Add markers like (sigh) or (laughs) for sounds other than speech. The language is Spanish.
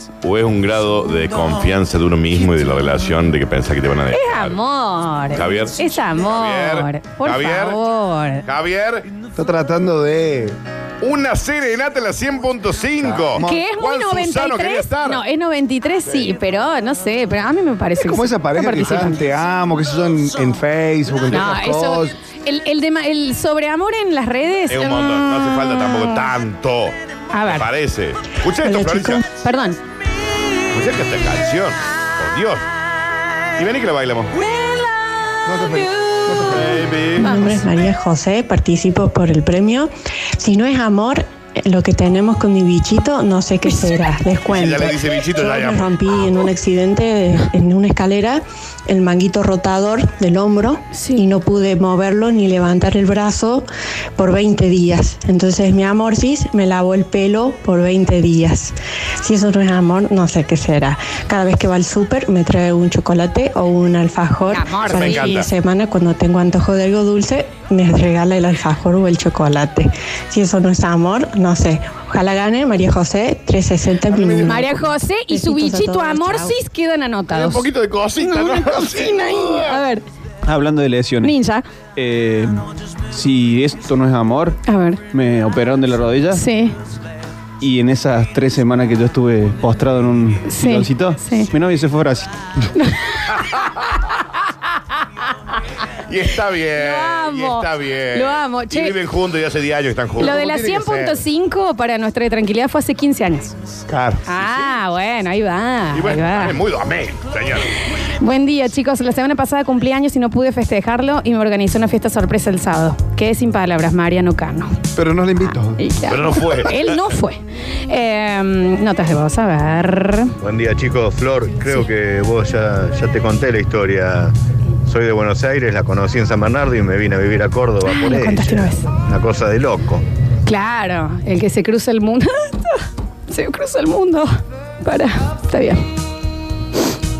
¿O es un grado de confianza de uno mismo y de la relación de que pensás que te van a dejar? Es amor. Javier. Es amor. Javier. Por Javier. favor. Javier, Está tratando de. una serenata en la 100.5. Que es muy Juan Susano quería 93. estar. No, es 93, sí, pero no sé, pero a mí me parece Es como que sí. esa pareja No que está en participa. te amo, que eso son en, en Facebook, en No, todas esas eso. cosas. El, el, dema- el sobreamor en las redes. Es un montón, no hace falta tampoco ah. tanto. A ver. Me parece. Escucha esto, Hola, Florencia. chicos. Perdón. Escucha esta canción. Por Dios. Y vení que la bailamos. Baby. Mi nombre es María José, participo por el premio. Si no es amor, eh, lo que tenemos con mi bichito, no sé qué será. Les cuento. Ya le dice bichito, Ah. Yo ya, ya. me rompí en un accidente de- en una escalera el manguito rotador del hombro Sí. y no pude moverlo ni levantar el brazo por 20 días. Entonces mi amorcis me lavó el pelo por 20 días. Si eso no es amor, no sé qué será. Cada vez que va al súper me trae un chocolate o un alfajor. Amor, Para me el fin encanta. de semana cuando tengo antojo de algo dulce me regala el alfajor o el chocolate. Si eso no es amor, no sé. Ojalá gane María José 360 Mm. mínimo. María José y su Besitos a bichito todos, amorcis quedan Hay Un anotados. poquito de cosita, ¿no? (laughs) A ver, Ah, Hablando de lesiones, ninja. eh, si esto no es amor, A ver. me operaron de la Ah. rodilla Sí. y en esas tres semanas que yo estuve postrado en un Sí, silloncito, sí. mi novia se fue a Brasil. Y está bien. Lo amo. Y está bien. Lo amo. Y Che. viven juntos y hace 10 años que están juntos. Lo de la tiene que ser? 100.5 para nuestra tranquilidad fue hace 15 años. Claro. Ah, bueno, ahí va. Y bueno, ahí va. es muy amén, señor. Buen día, chicos. La semana pasada cumplí años y no pude festejarlo y me organizó una fiesta sorpresa el sábado. Quedé sin palabras, Mariano Cano. Pero no le invito. Y ya. Pero no fue. (laughs) Él no fue. Eh, notas de voz, a ver. Buen día chicos, Flor, creo que vos ya, ya te conté la historia. Soy de Buenos Aires, la conocí en San Bernardo y me vine a vivir a Córdoba por lo ella. contaste una vez. Una cosa de loco. Claro, el que se cruza el mundo. (laughs) Se cruza el mundo. Para, está bien.